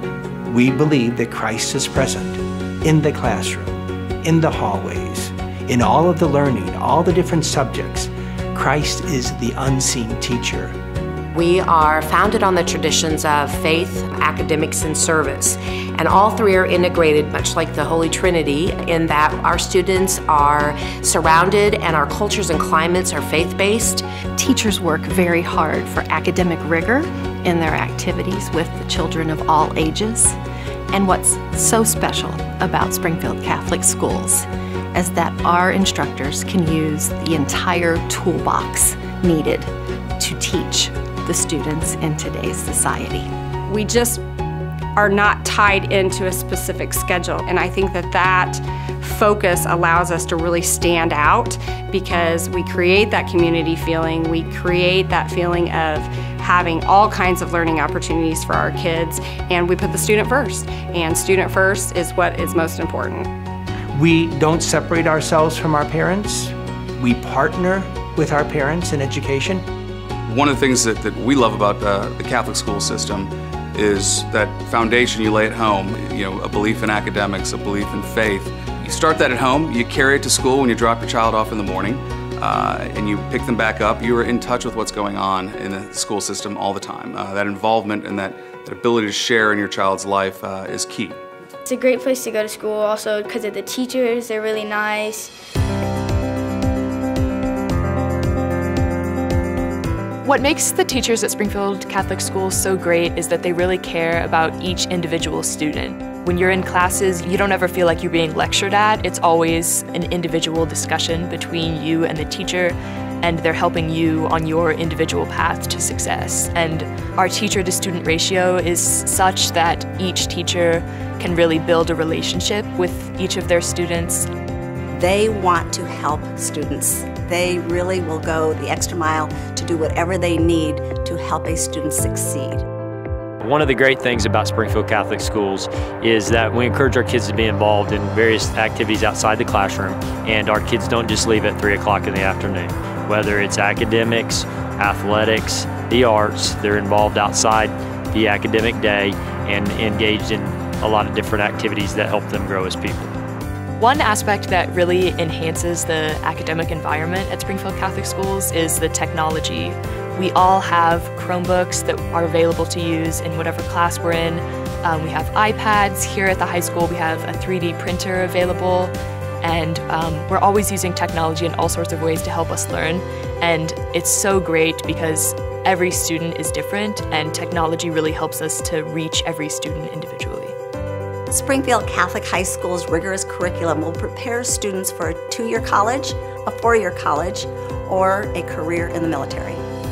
We believe that Christ is present in the classroom, in the hallways, in all of the learning, all the different subjects. Christ is the unseen teacher. We are founded on the traditions of faith, academics, and service. And all three are integrated, much like the Holy Trinity, in that our students are surrounded and our cultures and climates are faith based. Teachers work very hard for academic rigor in their activities with the children of all ages. And what's so special about Springfield Catholic Schools is that our instructors can use the entire toolbox needed to teach the students in today's society. We just are not tied into a specific schedule. And I think that that focus allows us to really stand out because we create that community feeling, we create that feeling of having all kinds of learning opportunities for our kids, and we put the student first. And student first is what is most important. We don't separate ourselves from our parents. We partner with our parents in education. One of the things that, that we love about uh, the Catholic school system is that foundation you lay at home, you know, a belief in academics, a belief in faith. You start that at home, you carry it to school when you drop your child off in the morning, uh, and you pick them back up. You are in touch with what's going on in the school system all the time. Uh, that involvement and that, that, ability to share in your child's life uh, is key. It's a great place to go to school also because of the teachers, they're really nice. What makes the teachers at Springfield Catholic School so great is that they really care about each individual student. When you're in classes, you don't ever feel like you're being lectured at. It's always an individual discussion between you and the teacher, and they're helping you on your individual path to success. And our teacher to student ratio is such that each teacher can really build a relationship with each of their students. They want to help students. They really will go the extra mile to do whatever they need to help a student succeed. One of the great things about Springfield Catholic Schools is that we encourage our kids to be involved in various activities outside the classroom, and our kids don't just leave at 3 o'clock in the afternoon. Whether it's academics, athletics, the arts, they're involved outside the academic day and engaged in a lot of different activities that help them grow as people. One aspect that really enhances the academic environment at Springfield Catholic Schools is the technology. We all have Chromebooks that are available to use in whatever class we're in. Um, we have iPads. Here at the high school, we have a 3D printer available. And um, we're always using technology in all sorts of ways to help us learn. And it's so great because every student is different, and technology really helps us to reach every student individually. Springfield Catholic High School's rigorous curriculum will prepare students for a two-year college, a four-year college, or a career in the military.